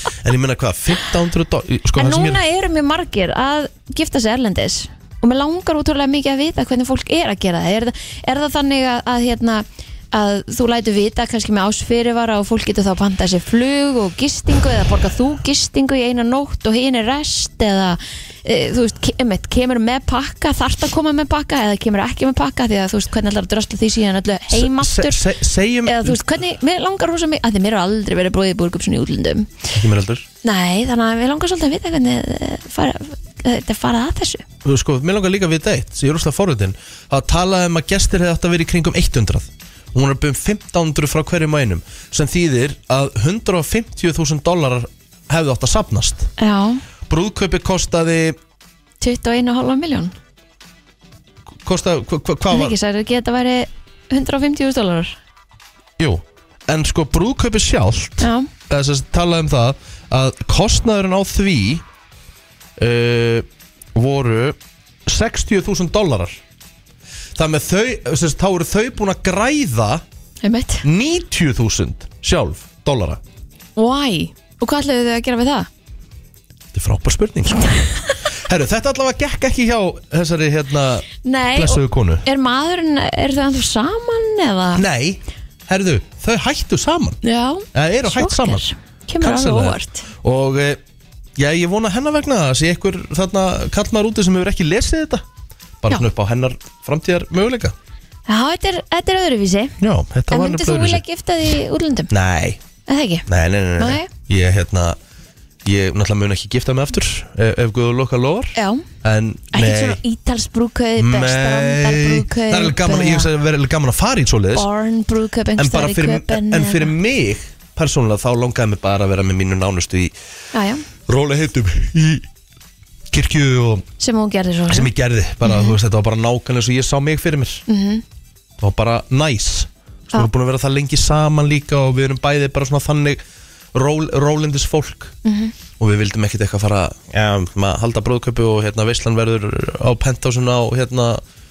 En ég meina hvað, 1500 dólar sko, En það sem ég- núna eru mjög margir að gifta sig erlendis og mér langar útrúlega mikið að vita hvernig fólk er að gera það er, það- er það þannig að, að hérna að þú lætur vita kannski með ásfyrirvara og fólk getur þá pantað sér flug og gistingu eða borga þú gistingu í eina nótt og hinn er rest eða e, þú veist, ke- einmitt, kemur með pakka þarft að koma með pakka eða kemur ekki með pakka því að þú veist hvernig ætlar að drösla því síðan öllu heimaftur Se- se- Segjum, eða þú veist hvernig, mér langar rosa mikið að því mér er aldrei verið bróðið búrgupsun í útlöndum ekki mér heldur Nei, þannig að við langar svolítið að vita hvernig eh, fara, þetta farað að þessu Þú sko, mér langar líka við deitt, sem ég er úrslega forvitin að talaði um að gestir hefði átt að vera í kringum 100 og hún er að byrjum 1500 frá hverjum og einum sem þýðir að 150.000 dólarar hefði átt að sapnast Já, brúðkaupi kostaði, 21,5 miljón kostaði hva, hva, hvað Það var ekki, sagði ekki að þetta væri 150.000 dólarar jú, en sko brúðkaupi sjálft Já, eða sem sagt talaði um það að kostnaðurinn á því uh, voru 60.000 dólarar það með þau sem sagt, þá eru þau búin að græða einmitt 90.000 sjálf dólara Why? Og hvað ætlaðu þau að gera við það? þetta er frábær spurning sko. Herru, þetta allavega gekk ekki hjá þessari hérna Nei, og blessuðu konu er maðurinn, er þau andur saman eða? nei, herru, þau hættu saman Já, eða eru hætt sjokker. saman Kemur alveg Cancelaði. óvart og eh, já, ég vona hennar vegna að það sé einhver þarna kallmaður úti sem hefur ekki lesið þetta bara Já. svona upp á hennar framtíðar möguleika Já, þetta er, þetta er öðruvísi já, þetta En var myndið þú nefnilega vilja öðruvísi. gifta því útlöndum? nei, Er Það ekki? nei, nei, nei, nei. Nei. ég hérna ég náttúrulega mun ekki gifta mig aftur ef, ef Guður Loka lofar Já, en ekki nei Eh, svona ítalsbrúðkaup, Nei, bestrandarbrúðkaup það er alveg gaman, ég eða- hugsa að það er alveg gaman að fara í svoleiðis Born en brúðkaup einhvers bara staðar í fyrir, köpen en fyrir mig persónulega þá langaði mig bara að vera með mínu nánustu í já, já, róla heitum í kirkju og sem hún gerði svo sem ég gerði bara, þú veist, þetta var bara nákvæmlega eins og ég sá mig fyrir mér Mhm. Ah. það var bara næs við Já. erum búin að vera það lengi saman líka og við erum bæði bara svona þannig ról, rólindis fólk Mhm. og við vildum ekkert eitthvað fara ja, maður halda bróðköpu og hérna veislan verður á penthásuna og hérna